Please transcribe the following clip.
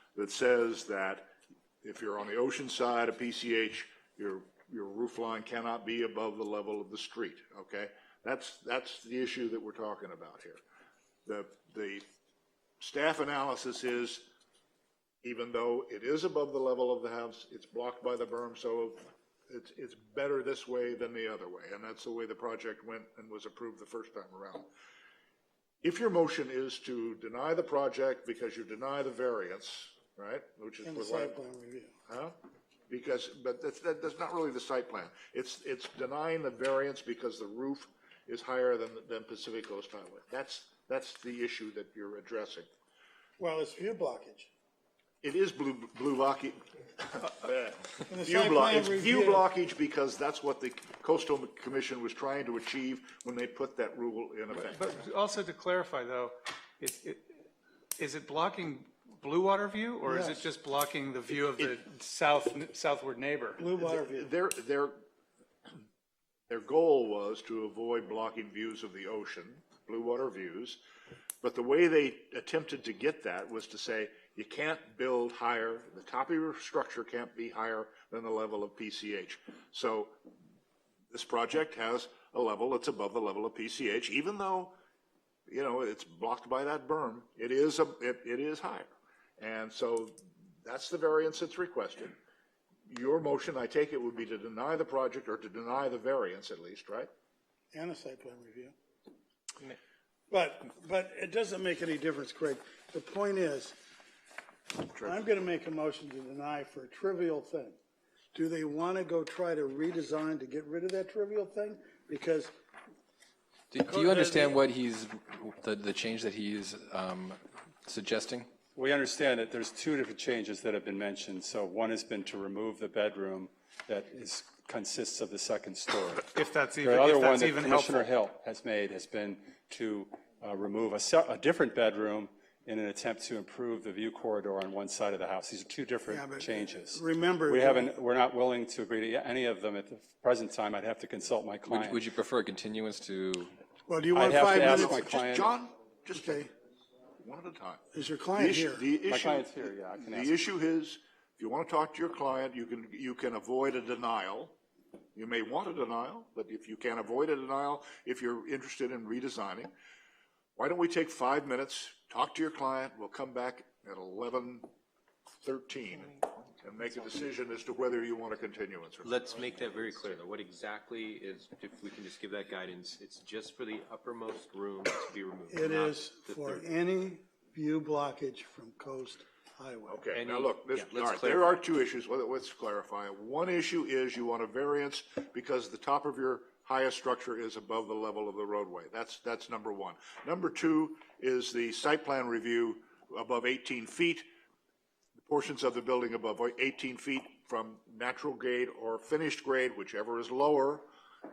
that says that if you're on the ocean side of PCH, your, your roof line cannot be above the level of the street, okay? That's, that's the issue that we're talking about here. The, the staff analysis is, even though it is above the level of the house, it's blocked by the berm, so it's, it's better this way than the other way, and that's the way the project went and was approved the first time around. If your motion is to deny the project because you deny the variance, right, which is. And the what site plan review. Huh? Because, but that's, that, that's not really the site plan. It's, it's denying the variance because the roof is higher than, than Pacific Coast Highway. That's, that's the issue that you're addressing. Well, it's view blockage. It is blue, blue blocky. And the View site block, plan it's view review- blockage because that's what the coastal commission was trying to achieve when they put that rule in effect. But also to clarify, though, is, it- is it blocking Blue Water View, or is it Yes. just blocking the view of the south, southward neighbor? Blue water view. Their, their, their goal was to avoid blocking views of the ocean, blue water views. But the way they attempted to get that was to say, you can't build higher, the top of your structure can't be higher than the level of PCH. So this project has a level that's above the level of PCH, even though, you know, it's blocked by that berm, it is, a- it, it is higher. And so that's the variance that's requested. Your motion, I take it, would be to deny the project or to deny the variance at least, right? And the site plan review. But, but it doesn't make any difference, Craig. The point is, I'm gonna make a motion to deny for a trivial thing. Do they wanna go try to redesign to get rid of that trivial thing? Because Do do you understand what he's, the, the change that he's um, suggesting? We understand that there's two different changes that have been mentioned. So one has been to remove the bedroom that is, consists of the second story. If that's even, The other if one that's that even Commissioner helpful. Hill has made has been to uh, remove a se- a different bedroom in an attempt to improve the view corridor on one side of the house. These are two uh, different changes. remember- We haven't, we're not willing to agree to any of them at the present time. I'd have to consult my client. Would you prefer continuance to, Well, do you I'd want have five to ask minutes? my Just, client. John, just Okay. one at a time. Is your The client issue, here? the My issue- client's here, yeah, I can ask. The issue is, if you want to talk to your client, you can, you can avoid a denial. You may want a denial, but if you can avoid a denial, if you're interested in redesigning, why don't we take five minutes, talk to your client, we'll come back at eleven thirteen and make a decision as to whether you want a continuance or not. Let's make that very clear, though. What exactly is, if we can just give that guidance, it's just for the uppermost room to be removed. It not is the for third. any view blockage from Coast Highway. Okay, now Any- look, this, yeah, all let's right, there are two issues, Let- let's clarify. One issue is you want a variance because the top of your highest structure is above the level of the roadway. That's, that's number one. Number two is the site plan review above 18 feet, portions of the building above 18 feet from natural grade or finished grade, whichever is lower,